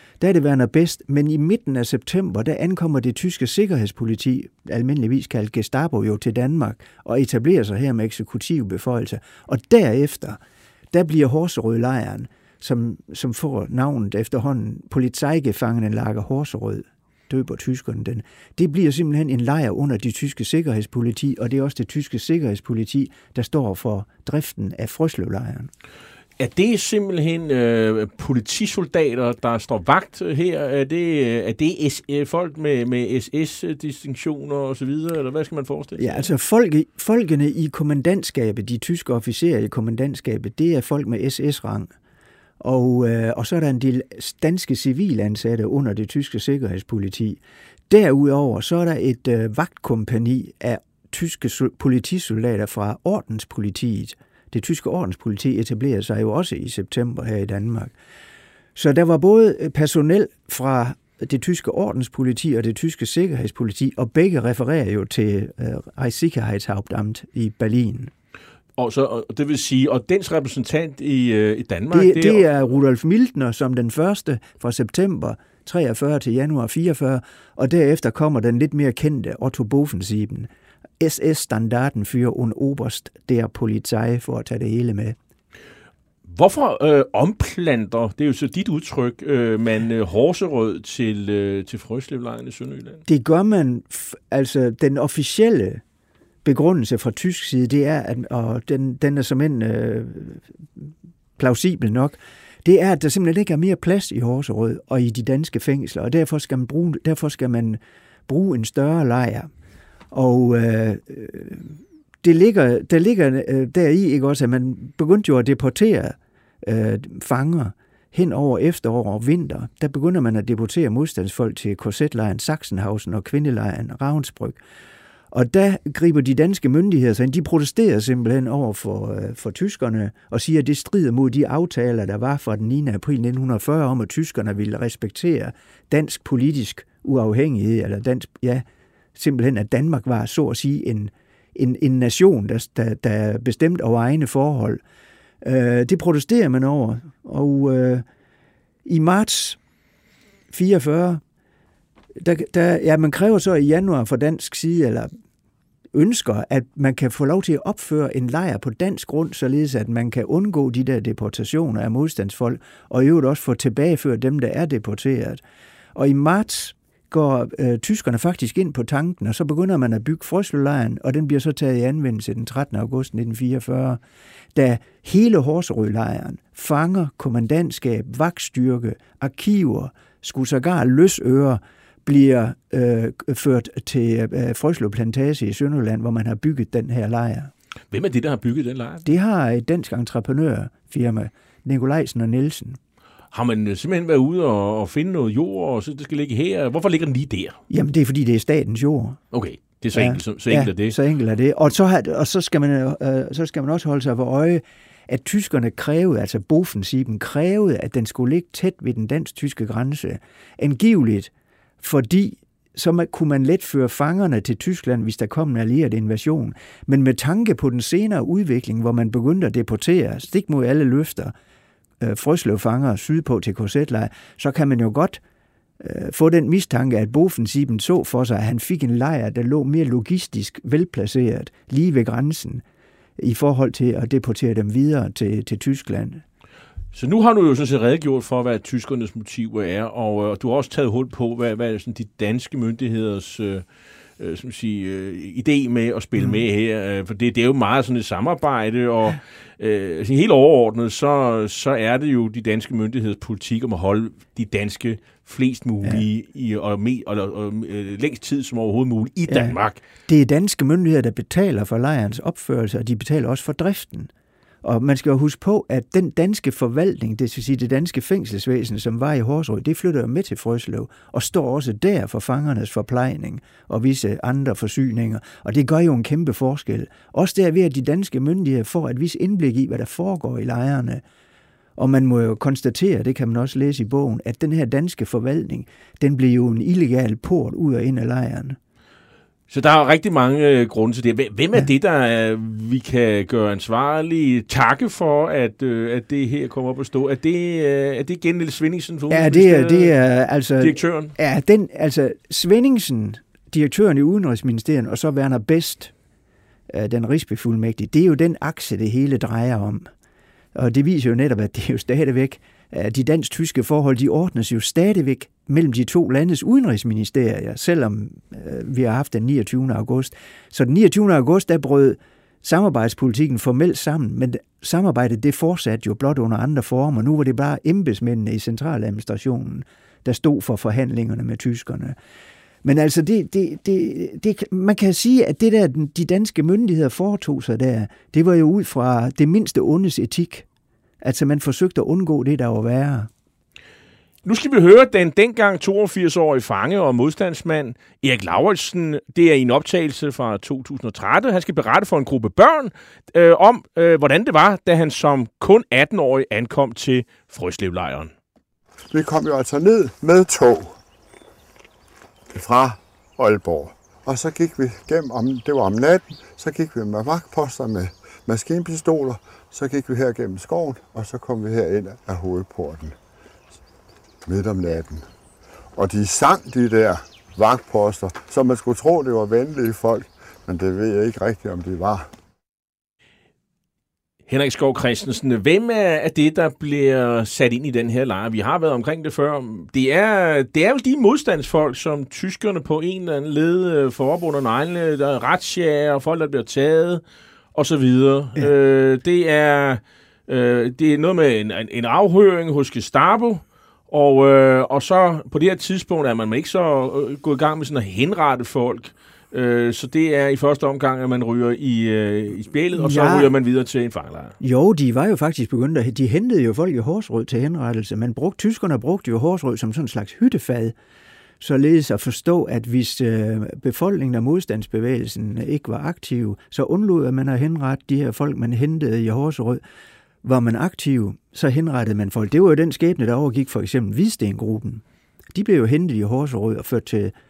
der er det Werner Best, men i midten af september, der ankommer det tyske sikkerhedspoliti, almindeligvis kaldt Gestapo, jo til Danmark, og etablerer sig her med eksekutive beføjelser. Og derefter, der bliver Horserød-lejren, som, som får navnet efterhånden Polizeigefangenenlager Horserød, døber tyskerne den. Det bliver simpelthen en lejr under det tyske sikkerhedspoliti, og det er også det tyske sikkerhedspoliti, der står for driften af Frøslevlejren. Er det simpelthen øh, politisoldater, der står vagt øh, her? Er det, øh, er det S, øh, folk med, med SS-distinktioner osv., eller hvad skal man forestille sig? Ja, altså folk, folkene i kommandantskabet, de tyske officerer i kommandantskabet, det er folk med SS-rang. Og, øh, og så er der en del danske civilansatte under det tyske sikkerhedspoliti. Derudover så er der et øh, vagtkompani af tyske politisoldater fra ordenspolitiet, det tyske ordenspoliti etablerede sig jo også i september her i Danmark. Så der var både personel fra det tyske ordenspoliti og det tyske sikkerhedspoliti, og begge refererer jo til uh, Reichssicherheitshauptamt i Berlin. Og, så, og det vil sige, og dens repræsentant i, uh, i Danmark... Det, det, det er Rudolf Mildner som den første fra september 43 til januar 44, og derefter kommer den lidt mere kendte Otto Bofensieben, SS-standarden für un Oberst der Polizei, for at tage det hele med. Hvorfor øh, omplanter, det er jo så dit udtryk, øh, man øh, horserød til, øh, til Frøslevlejren i Sønderjylland? Det gør man, altså den officielle begrundelse fra tysk side, det er, at, og den, den er som en øh, plausibel nok, det er, at der simpelthen ikke er mere plads i Horserød og i de danske fængsler, og derfor skal man bruge, derfor skal man bruge en større lejr. Og øh, øh, det ligger, der ligger øh, deri ikke også, at man begyndte jo at deportere øh, fanger hen over efterår og vinter. Der begynder man at deportere modstandsfolk til korsetlejren Sachsenhausen og kvindelejren Ravensbrück. Og der griber de danske myndigheder sig ind. De protesterer simpelthen over for, øh, for tyskerne og siger, at det strider mod de aftaler, der var fra den 9. april 1940 om, at tyskerne ville respektere dansk politisk uafhængighed, eller dansk, ja, simpelthen at Danmark var så at sige en, en, en nation, der, der, der bestemt over egne forhold. Øh, det protesterer man over, og øh, i marts 44, der, der, ja, man kræver så i januar fra dansk side, eller ønsker, at man kan få lov til at opføre en lejr på dansk grund, således at man kan undgå de der deportationer af modstandsfolk, og i øvrigt også få tilbageført dem, der er deporteret. Og i marts går øh, tyskerne faktisk ind på tanken, og så begynder man at bygge Frøslelejren, og den bliver så taget i anvendelse den 13. august 1944, da hele Horserødlejren fanger kommandantskab, vagtstyrke, arkiver, skulle sågar løsøre, bliver øh, ført til øh, Frøslev Plantage i Sønderland, hvor man har bygget den her lejr. Hvem er det, der har bygget den lejr? Det har et dansk entreprenørfirma, Nikolajsen og Nielsen. Har man øh, simpelthen været ude og, og finde noget jord, og så det skal ligge her? Hvorfor ligger den lige der? Jamen, det er fordi, det er statens jord. Okay, det er så ja, enkelt, så, så enkelt ja, er det. så enkelt er det. Og så, har, og så, skal man, øh, så skal man også holde sig for øje, at tyskerne krævede, altså Bofensiben krævede, at den skulle ligge tæt ved den dansk-tyske grænse. Angiveligt, fordi så man, kunne man let føre fangerne til Tyskland, hvis der kom en allieret invasion. Men med tanke på den senere udvikling, hvor man begyndte at deportere, stik mod alle løfter, øh, frøslevfanger sydpå til korsetlejr, så kan man jo godt øh, få den mistanke, at Bofensiben så for sig, at han fik en lejr, der lå mere logistisk velplaceret lige ved grænsen i forhold til at deportere dem videre til, til Tyskland. Så nu har du jo sådan set redegjort for, hvad tyskernes motiver er, og øh, du har også taget hul på, hvad, hvad sådan de danske myndigheders øh, øh, som sige, øh, idé med at spille mm. med her. Øh, for det, det er jo meget sådan et samarbejde, og øh, altså, helt overordnet, så, så er det jo de danske myndigheders politik om at holde de danske flest mulige ja. i, og, med, og, og, og øh, længst tid som overhovedet muligt i ja. Danmark. Det er danske myndigheder, der betaler for lejrens opførelse, og de betaler også for driften. Og man skal jo huske på, at den danske forvaltning, det vil sige det danske fængselsvæsen, som var i Horsrød, det flytter jo med til Frøslev og står også der for fangernes forplejning og visse andre forsyninger. Og det gør jo en kæmpe forskel. Også der ved, at de danske myndigheder får et vis indblik i, hvad der foregår i lejrene. Og man må jo konstatere, det kan man også læse i bogen, at den her danske forvaltning, den blev jo en illegal port ud og ind af lejren. Så der er rigtig mange øh, grunde til det. Hvem er ja. det, der er, vi kan gøre ansvarlige, takke for, at, øh, at det her kommer op at stå? Er det, øh, er det igen Niels Svendingsen? For ja, det er, det er altså... Direktøren? Ja, den, altså Svendingsen, direktøren i Udenrigsministeriet, og så Werner Best, øh, den rigsbefuldmægtige, det er jo den akse, det hele drejer om. Og det viser jo netop, at det er jo stadigvæk, de dansk-tyske forhold, de ordnes jo stadigvæk mellem de to landes udenrigsministerier, selvom øh, vi har haft den 29. august. Så den 29. august, der brød samarbejdspolitikken formelt sammen, men samarbejdet det fortsatte jo blot under andre former. Nu var det bare embedsmændene i centraladministrationen, der stod for forhandlingerne med tyskerne. Men altså, det, det, det, det, man kan sige, at det der, de danske myndigheder foretog sig der, det var jo ud fra det mindste ondes etik. Altså, man forsøgte at undgå det, der var værre. Nu skal vi høre den dengang 82-årige fange og modstandsmand Erik Lauritsen. Det er en optagelse fra 2013. Han skal berette for en gruppe børn øh, om, øh, hvordan det var, da han som kun 18-årig ankom til Frøslevlejren. Vi kom jo altså ned med tog fra Aalborg. Og så gik vi gennem, om, det var om natten, så gik vi med vagtposter med maskinpistoler, så gik vi her gennem skoven, og så kom vi her ind af hovedporten midt om natten. Og de sang de der vagtposter, så man skulle tro, det var venlige folk, men det ved jeg ikke rigtigt, om det var. Henrik Skov Christensen, hvem er det, der bliver sat ind i den her lejr? Vi har været omkring det før. Det er, det er jo de modstandsfolk, som tyskerne på en eller anden led øh, får op under neglene. Der er retsjager og folk, der bliver taget, og så videre. Ja. Øh, det er Øh, det er noget med en, en, en afhøring hos Gestapo, og, øh, og så på det her tidspunkt er man ikke så øh, gået i gang med sådan at henrette folk. Øh, så det er i første omgang, at man ryger i, øh, i spjælet, og så Ja. ryger man videre til en fangelejr. Jo, de var jo faktisk begyndt at... De hentede jo folk i Horsrød til henrettelse. Man brugte, tyskerne brugte jo Horsrød som sådan en slags hyttefad, således at forstå, at hvis øh, befolkningen og modstandsbevægelsen ikke var aktiv, så undlod man at henrette de her folk, man hentede i Horserød. Var man aktiv, så henrettede man folk. Det var jo den skæbne, der overgik for eksempel Hvidstengruppen. De blev jo hentet i Horserød og ført til